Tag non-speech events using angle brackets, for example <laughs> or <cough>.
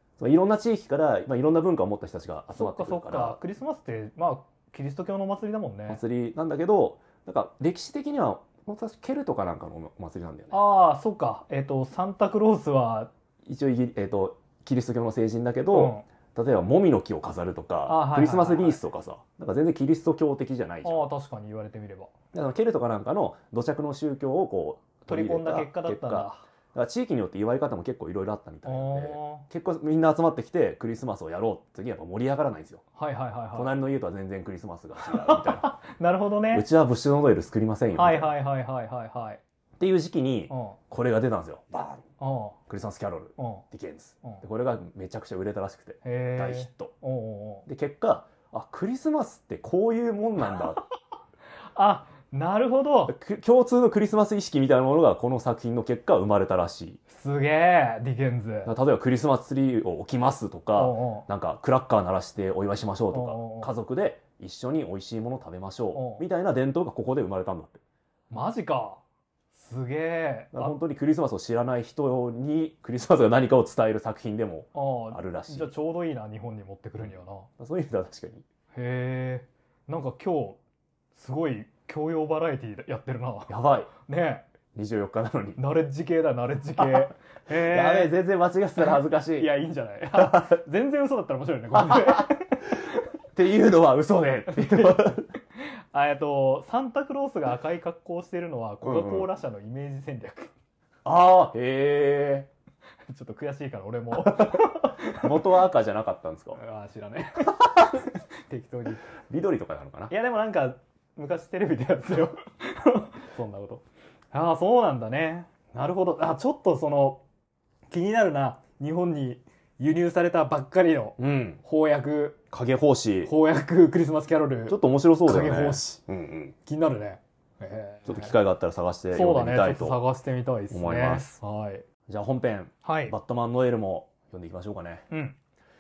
そのいろんな地域から、まあ、いろんな文化を持った人たちが集そまっってかくそるっかからクリスマスってまあキリスト教のお祭りだもんね祭りなんだけどなんか歴史的には本当はケルトかなんかのお祭りなんだよねああそうかえっ、とサンタクロースは一応イギリ、えー、とキリスト教の聖人だけうど、例えばもみの木を飾るとか、あはいはいはいはいクリスマスリースとかさなんか全然キリスト教的じゃないじゃんん、ああ確かに言われてみればだからケルトかなんかの土着の宗教をこう取り込んだ結果だったん結果だから地域によって祝い方も結構いろいろあったみたいなのでおー結構みんな集まってきてクリスマスをやろうって時はやっぱ盛り上がらないんですよ、はいはいはいは隣の家とは全然クリスマスが違うみたいないなるほど <laughs> ねうちはブッシュドノエル作りませんよはいいはいはいはいはいはいっていう時期にうんこれが出たんですよバーンうんクリスマスキャロルうんディケンズうんでこれがめちゃくちゃ売れたらしくてへえ大ヒットおうおうおうで結果あクリスマスってこういうもんなんだあなるほどく共通のクリスマス意識みたいなものがこの作品の結果生まれたらしいすげえディケンズ例えばクリスマスツリーを置きますとおうか、おうなんかクラッカー鳴らしてお祝いしましょうとか、おうおう家族で一緒に美味しいもの食べましおょううみたいな伝統がここで生まれたんだって。マジかすすげえ。だからあ本当にクリスマスを知らない人にクリスマスが何かを伝える作品でもあああ、るらしいじゃあちょうどいいな、日本に持ってくるにはな。そういう意味では確かにへえ。なんか今日、すごい教養バラエティやってる <laughs> な。やばいね24日なのにえ、ナレッジ系だ、ナレッジ系。やべえ <laughs> へ全然間違ってたら恥ずかしいえ。いや、いいんじゃない <laughs> 全然嘘だったら面白いね、 <laughs> これね。っていうのは嘘でっていうのはあえっと、サンタクロースが赤い格好をしているのはコカ・コーラ社のイメージ戦略。ああへちょっと悔しいから俺 <laughs> もえ元は赤じゃなかったんですかあー知らない <laughs> 適当にい緑とかなのかなやでもなんか昔テレビでやってた <laughs> よそんなことああそうなんだねなるほどあちょっとその気になるな日本に輸入されたばっかりのうん翻訳影奉仕ちょ翻訳クリスマスキャロルっと面白そうだよね影奉仕うんうん気になるね、えーちょっと機会があったら探してそう読だんでねみちたょいっとと探してみたいですね思いますはい、じゃあ本編はい「バットマン・ノエル」も読んでいきましょうかね、うん、